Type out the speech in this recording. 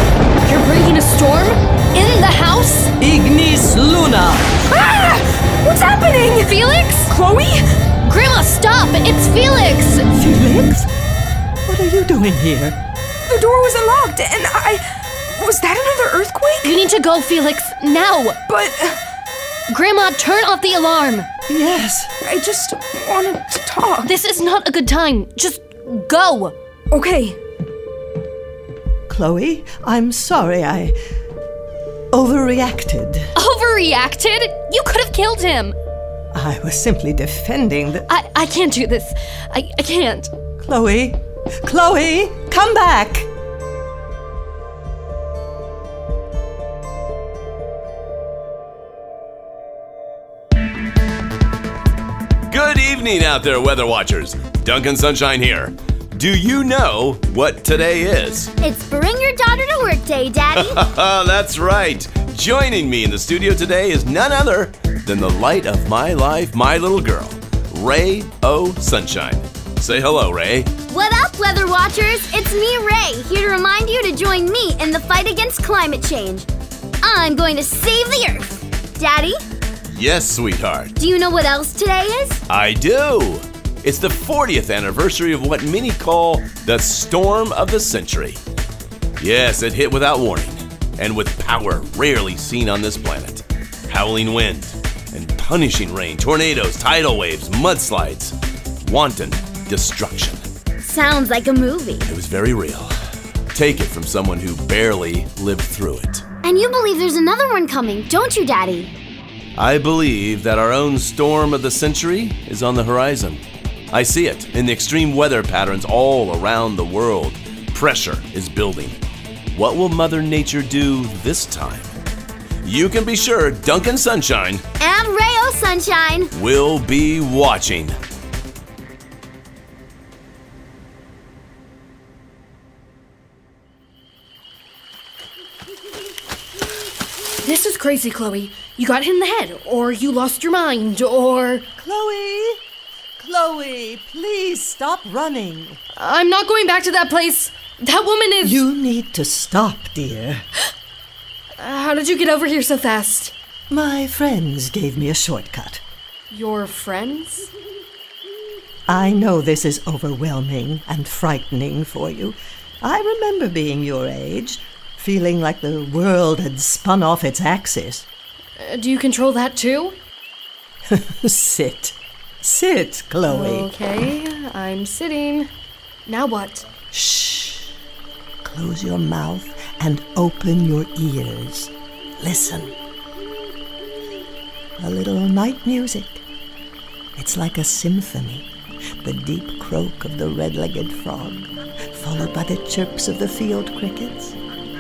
You're bringing a Chloe? Grandma, stop! It's Felix! Felix? What are you doing here? The door was unlocked, and I. Was that another earthquake? You need to go, Felix, now! But Grandma, turn off the alarm! Yes. I just wanted to talk. This is not a good time. Just go! Okay, Chloe, I'm sorry I overreacted. Overreacted? You could have killed him! I was simply defending the. I, I can't do this. I, I can't. Chloe! Chloe! Come back! Good evening out there, weather watchers. Duncan Sunshine here. Do you know what today is? It's Bring Your Daughter to Work Day, Daddy. That's right. Joining me in the studio today is none other than the light of my life, my little girl, Ray O. Sunshine. Say hello, Ray. what up, Weather Watchers? It's me, Ray, here to remind you to join me in the fight against climate change. I'm going to save the Earth. Daddy, Yes, sweetheart. do you know what else today is? I do. It's the 40th anniversary of what many call the storm of the century. Yes, it hit without warning, and with power rarely seen on this planet. Howling wind and punishing rain, tornadoes, tidal waves, mudslides, wanton destruction. Sounds like a movie. It was very real. Take it from someone who barely lived through it. And you believe there's another one coming, don't you, Daddy? I believe that our own storm of the century is on the horizon. I see it in the extreme weather patterns all around the world. Pressure is building. What will Mother Nature do this time? You can be sure Duncan Sunshine And Ray O. Sunshine. will be watching. This is crazy, Chloe. You got hit in the head, or you lost your mind, or. Chloe! Chloe, please stop running. I'm not going back to that place. That woman is. You need to stop, dear. How did you get over here so fast? My friends gave me a shortcut. Your friends? I know this is overwhelming and frightening for you. I remember being your age, feeling like the world had spun off its axis. Uh, do you control that too? Sit. Sit, Chloe. Okay, I'm sitting. Now what? Shh. Close your mouth and open your ears. Listen. A little night music. It's like a symphony. The deep croak of the red legged frog, followed by the chirps of the field crickets,